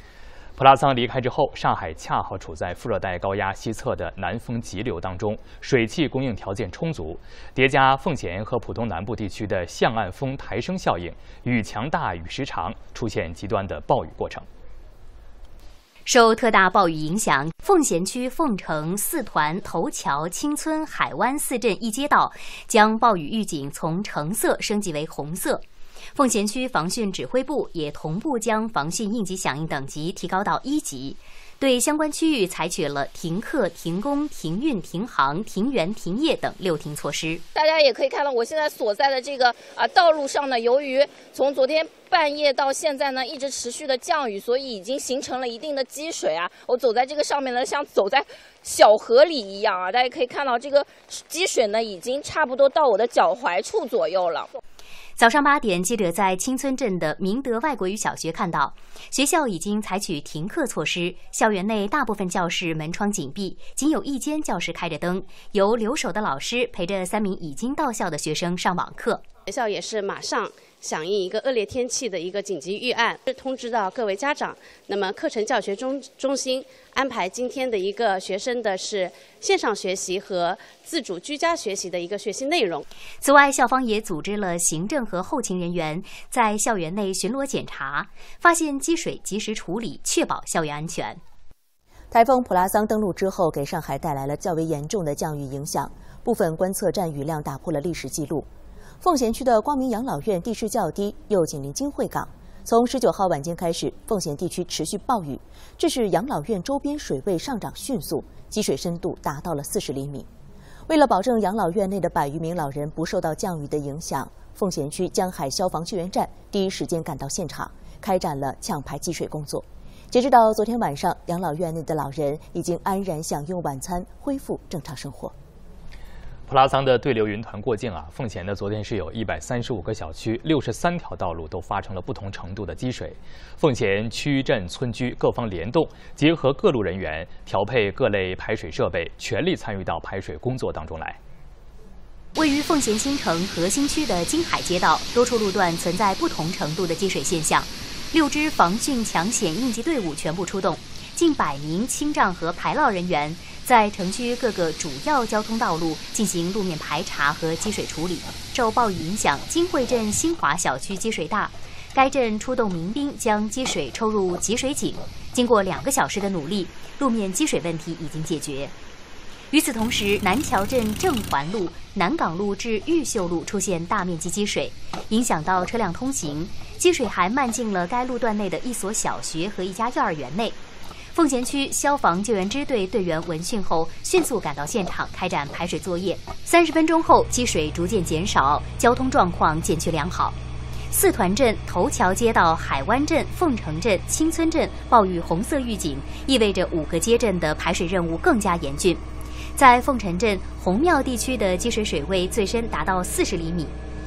普拉桑离开之后，上海恰好处在副热带高压西侧的南风急流当中，水汽供应条件充足，叠加奉贤和浦东南部地区的向岸风抬升效应，雨强大雨时长，出现极端的暴雨过程。受特大暴雨影响，奉贤区凤城、四团、头桥、青村、海湾四镇一街道将暴雨预警从橙色升级为红色。奉贤区防汛指挥部也同步将防汛应急响应等级提高到一级，对相关区域采取了停课、停工、停运、停航、停园、停业等六停措施。大家也可以看到，我现在所在的这个啊道路上呢，由于从昨天半夜到现在呢，一直持续的降雨，所以已经形成了一定的积水啊。我走在这个上面呢，像走在小河里一样啊。大家可以看到，这个积水呢，已经差不多到我的脚踝处左右了。早上八点，记者在青村镇的明德外国语小学看到，学校已经采取停课措施，校园内大部分教室门窗紧闭，仅有一间教室开着灯，由留守的老师陪着三名已经到校的学生上网课。学校也是马上。响应一个恶劣天气的一个紧急预案，通知到各位家长。那么课程教学中中心安排今天的一个学生的是线上学习和自主居家学习的一个学习内容。此外，校方也组织了行政和后勤人员在校园内巡逻检查，发现积水及时处理，确保校园安全。台风普拉桑登陆之后，给上海带来了较为严重的降雨影响，部分观测站雨量打破了历史记录。奉贤区的光明养老院地势较低，又紧邻金汇港。从十九号晚间开始，奉贤地区持续暴雨，致使养老院周边水位上涨迅速，积水深度达到了四十厘米。为了保证养老院内的百余名老人不受到降雨的影响，奉贤区江海消防救援站第一时间赶到现场，开展了抢排积水工作。截止到昨天晚上，养老院内的老人已经安然享用晚餐，恢复正常生活。普拉桑的对流云团过境啊，奉贤呢昨天是有一百三十五个小区、六十三条道路都发生了不同程度的积水。奉贤区镇村居各方联动，结合各路人员，调配各类排水设备，全力参与到排水工作当中来。位于奉贤新城核心区的金海街道，多处路段存在不同程度的积水现象，六支防汛抢险应急队伍全部出动，近百名清障和排涝人员。在城区各个主要交通道路进行路面排查和积水处理。受暴雨影响，金汇镇新华小区积水大，该镇出动民兵将积水抽入集水井。经过两个小时的努力，路面积水问题已经解决。与此同时，南桥镇正环路、南港路至玉秀路出现大面积积水，影响到车辆通行，积水还漫进了该路段内的一所小学和一家幼儿园内。奉贤区消防救援支队队员闻讯后，迅速赶到现场开展排水作业。三十分钟后，积水逐渐减少，交通状况渐趋良好。四团镇、头桥街道、海湾镇、凤城镇、青村镇暴雨红色预警，意味着五个街镇的排水任务更加严峻。在凤城镇红庙地区的积水水位最深达到四十厘米，